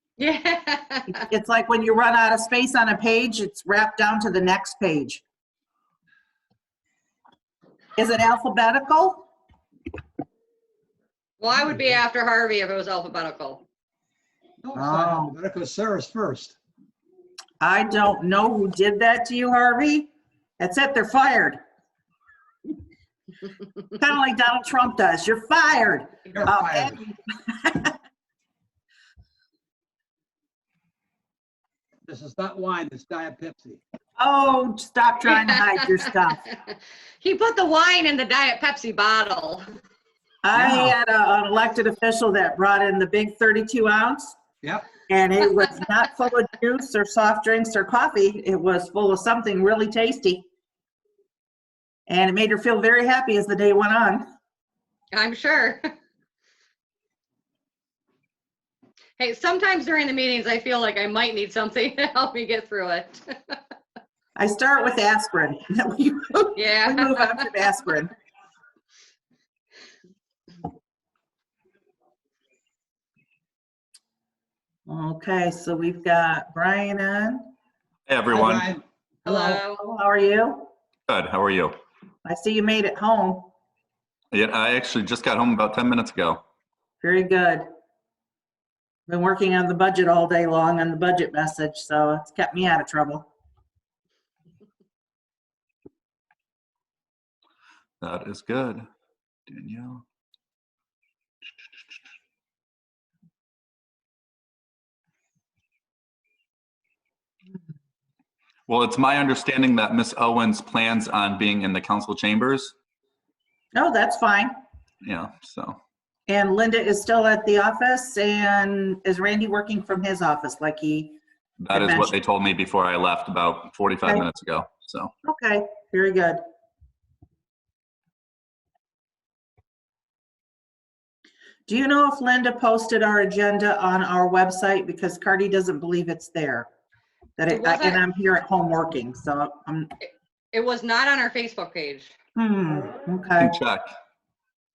Yeah. It's like when you run out of space on a page, it's wrapped down to the next page. Is it alphabetical? Well, I would be after Harvey if it was alphabetical. No, it's Oh. not alphabetical, it's Sarah's first. I don't know who did that to you, Harvey. That's it, they're fired. Kind of like Donald Trump does, you're fired. You're Uh, fired. This is not wine, it's Diet Pepsi. Oh, stop trying to hide your stuff. He put the wine in the Diet Pepsi bottle. I Wow. had a- an elected official that brought in the big 32 ounce Yep, and it was not full of juice or soft drinks or coffee. It was full of something really tasty. And it made her feel very happy as the day went on. I'm sure. Hey, sometimes during the meetings, I feel like I might need something to help me get through it. I start with aspirin. We move Yeah. on from aspirin. Okay, so we've got Brian on. Hey, Hi, everyone. Ryan. Hello. Hello. How are you? Good. How are you? I see you made it home. Yeah, I actually just got home about 10 minutes ago. Very good. Been working on the budget all day long on the budget message, so it's kept me out of trouble. That is good. Danielle. Well, it's my understanding that Miss Owens plans on being in the council chambers. No, that's fine. Yeah, so, And Linda is still at the office and is Randy working from his office like he, that is what they told me before I left about 45 Okay. minutes ago, so. okay, very good. Do you know if Linda posted our agenda on our website? Because Cardi doesn't believe it's there. That it, It wasn't- and I'm here at home working, so I'm, It was not on our Facebook page. hmm, okay. Can check.